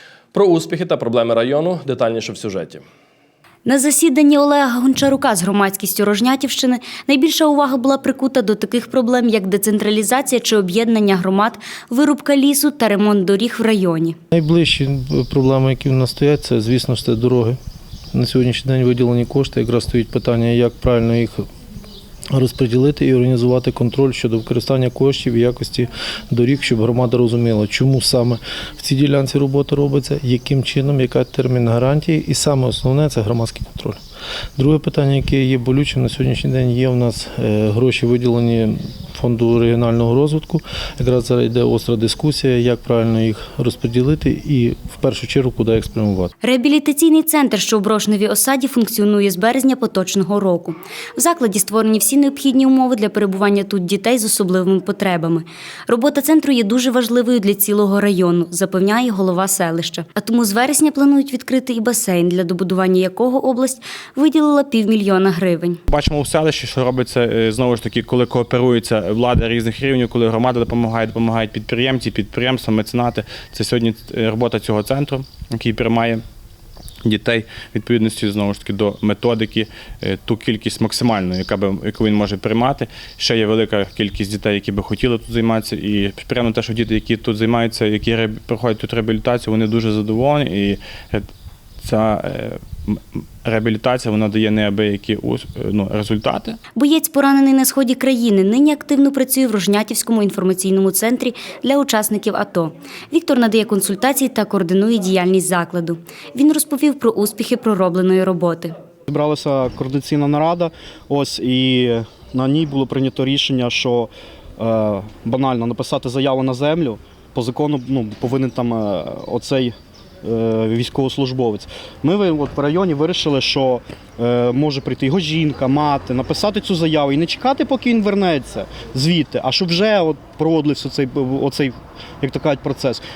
Про успіхи та проблеми району детальніше в сюжеті. На засіданні Олега Гончарука з громадськістю Рожнятівщини найбільша увага була прикута до таких проблем, як децентралізація чи об'єднання громад, вирубка лісу та ремонт доріг в районі. Найближчі проблеми, які в нас стоять, це, звісно ж, це дороги. На сьогоднішній день виділені кошти. Якраз стоїть питання, як правильно їх розподілити і організувати контроль щодо використання коштів і якості доріг, щоб громада розуміла, чому саме в цій ділянці робота робиться, яким чином, яка термін гарантії, і саме основне це громадський контроль. Друге питання, яке є болючим на сьогоднішній день, є у нас е, гроші виділені фонду регіонального розвитку. Якраз зараз йде остра дискусія, як правильно їх розподілити і в першу чергу куди їх спрямувати. Реабілітаційний центр, що в Брошневій осаді, функціонує з березня поточного року. В закладі створені всі необхідні умови для перебування тут дітей з особливими потребами. Робота центру є дуже важливою для цілого району, запевняє голова селища. А тому з вересня планують відкрити і басейн, для добудування якого область виділила півмільйона гривень. Бачимо у селищі, що робиться е, знову ж таки, коли кооперується влада різних рівнів, коли громада допомагає, допомагають підприємці, підприємства, меценати. Це сьогодні е, робота цього центру, який приймає дітей відповідності знову ж таки до методики, е, ту кількість максимальну, яка би яку він може приймати. Ще є велика кількість дітей, які би хотіли тут займатися. І приємно те, що діти, які тут займаються, які проходять тут реабілітацію, вони дуже задоволені. І е, ця реабілітація вона дає неабиякі е, ну, результати. Боєць, поранений на сході країни, нині активно працює в Рожнятівському інформаційному центрі для учасників АТО. Віктор надає консультації та координує діяльність закладу. Він розповів про успіхи проробленої роботи. Зібралася координаційна нарада, ось і на ній було прийнято рішення, що е, банально написати заяву на землю. По закону ну, повинен там е, оцей військовослужбовець. Ми от, в районі вирішили, що е, може прийти його жінка, мати, написати цю заяву і не чекати, поки він вернеться звідти, а щоб вже от, проводився цей, оцей, як то кажуть, процес.